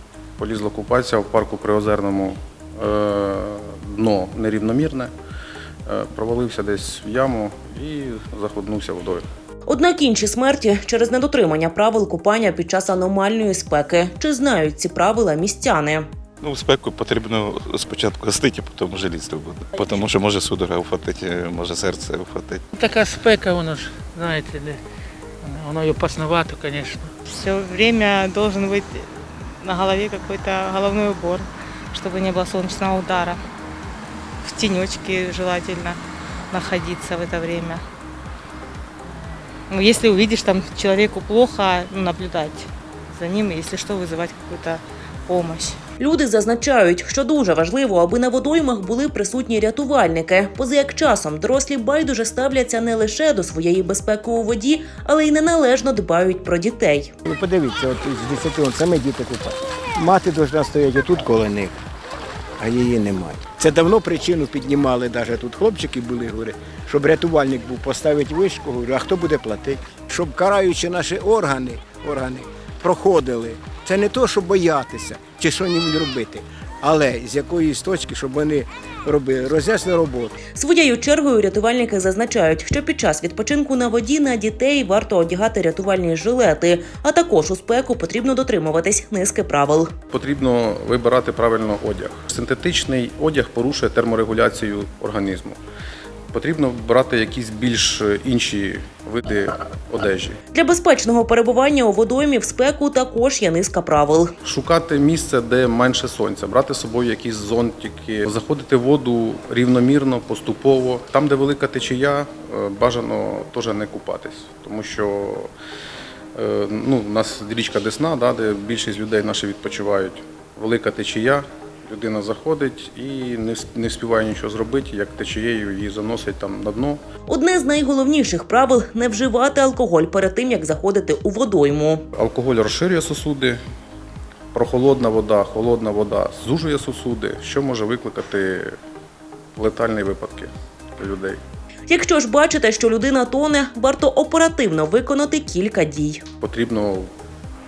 полізла купатися в парку Приозерному, е, дно нерівномірне, е, провалився десь в яму і захлебнувся водою. Однак інші смерті через недотримання правил купання під час аномальної спеки. Чи знають ці правила містяни? Ну, спеку потрібно спочатку гастити, потім вже лізти буде. Тому що може судора вхватити, може серце вхватити. Така спека, воно ж, знаєте, де воно і опасновато, звісно. Все время должен бути на голові якийсь головний убор, щоб не було сонячного удара. В тіньочці желательно находиться в це время. Ну, если увидишь там человеку плохо, ну, наблюдать за ним, если что, вызывать какую-то помощь. Люди зазначають, що дуже важливо, аби на водоймах були присутні рятувальники. Поза як часом дорослі байдуже ставляться не лише до своєї безпеки у воді, але й неналежно дбають про дітей. Ну подивіться, от з 10 саме діти купають. Мати повинна стояти тут коло них, а її немає. Це давно причину піднімали, навіть тут хлопчики були, говорять, щоб рятувальник був поставити вишку, говорю, а хто буде платити? Щоб караючи наші органи, органи проходили. Це не то, щоб боятися чи що робити, але з якоїсь точки, щоб вони робили роз'ясну роботу. Своєю чергою рятувальники зазначають, що під час відпочинку на воді на дітей варто одягати рятувальні жилети, а також у спеку потрібно дотримуватись низки правил. Потрібно вибирати правильно одяг. Синтетичний одяг порушує терморегуляцію організму. Потрібно брати якісь більш інші види одежі. Для безпечного перебування у водоймі в спеку також є низка правил. Шукати місце, де менше сонця, брати з собою якісь зонтики, заходити в воду рівномірно, поступово. Там, де велика течія, е, бажано теж не купатись, тому що е, ну, у нас річка Десна, да, де більшість людей наші відпочивають. Велика течія, людина заходить і не, не співає нічого зробити, як течією її заносить там на дно. Одне з найголовніших правил не вживати алкоголь перед тим, як заходити у водойму. Алкоголь розширює сосуди, прохолодна вода, холодна вода зужує сосуди, що може викликати летальні випадки людей. Якщо ж бачите, що людина тоне, варто оперативно виконати кілька дій. Потрібно